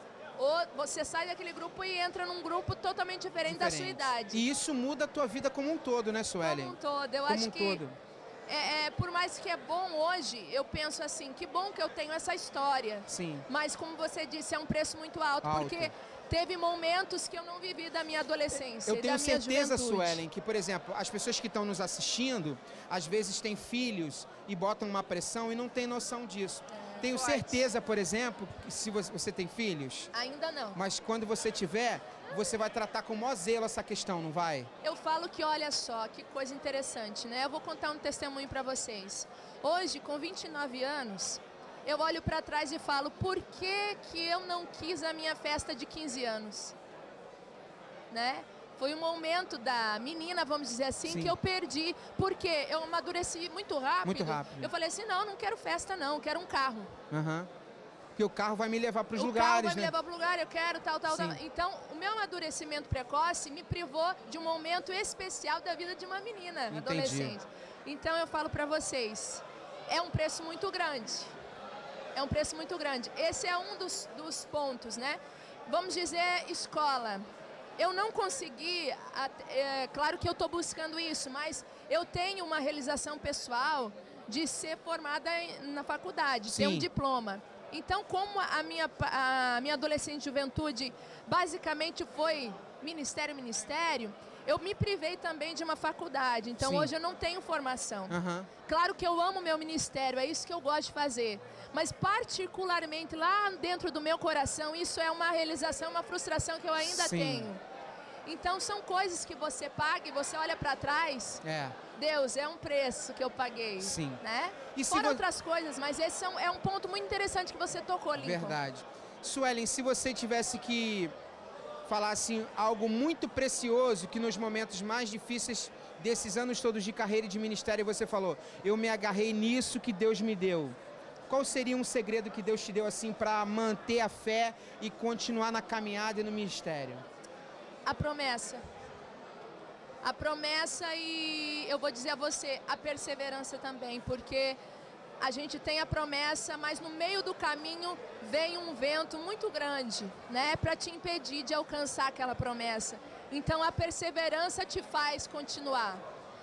ou você sai daquele grupo e entra num grupo totalmente diferente, diferente. da sua idade. E isso muda a tua vida como um todo, né, Suelen? Como um todo. Eu como acho um que todo é, é, por mais que é bom hoje, eu penso assim, que bom que eu tenho essa história. Sim. Mas como você disse, é um preço muito alto, alto. porque teve momentos que eu não vivi da minha adolescência. Eu tenho certeza, juventude. Suelen, que, por exemplo, as pessoas que estão nos assistindo, às vezes têm filhos e botam uma pressão e não têm noção disso. É, tenho certeza, por exemplo, que se você, você tem filhos. Ainda não. Mas quando você tiver, você vai tratar com maior zelo essa questão, não vai? Eu falo que, olha só, que coisa interessante, né? Eu vou contar um testemunho para vocês. Hoje, com 29 anos, eu olho para trás e falo, por que, que eu não quis a minha festa de 15 anos? Né? Foi um momento da menina, vamos dizer assim, Sim. que eu perdi, porque eu amadureci muito rápido. Muito rápido. Eu falei assim, não, não quero festa não, quero um carro. Uhum. Porque o carro vai me levar para os lugares, né? O carro vai né? me levar para o lugar, eu quero tal, tal, tal. Então, o meu amadurecimento precoce me privou de um momento especial da vida de uma menina, Entendi. adolescente. Então, eu falo para vocês, é um preço muito grande. É um preço muito grande. Esse é um dos, dos pontos, né? Vamos dizer escola. Eu não consegui, é, claro que eu estou buscando isso, mas eu tenho uma realização pessoal de ser formada na faculdade, Sim. ter um diploma. Então, como a minha, a minha adolescente juventude basicamente foi ministério, ministério, eu me privei também de uma faculdade. Então, Sim. hoje eu não tenho formação. Uhum. Claro que eu amo meu ministério, é isso que eu gosto de fazer. Mas, particularmente, lá dentro do meu coração, isso é uma realização, uma frustração que eu ainda Sim. tenho. Então, são coisas que você paga e você olha para trás. É. Deus, é um preço que eu paguei. Sim. Né? E Fora vo- outras coisas, mas esse é um, é um ponto muito interessante que você tocou, Lincoln. Verdade. Suelen, se você tivesse que falar assim, algo muito precioso que nos momentos mais difíceis desses anos todos de carreira e de ministério você falou, eu me agarrei nisso que Deus me deu. Qual seria um segredo que Deus te deu assim para manter a fé e continuar na caminhada e no ministério? A promessa. A promessa e eu vou dizer a você, a perseverança também, porque a gente tem a promessa, mas no meio do caminho vem um vento muito grande, né, para te impedir de alcançar aquela promessa. Então a perseverança te faz continuar.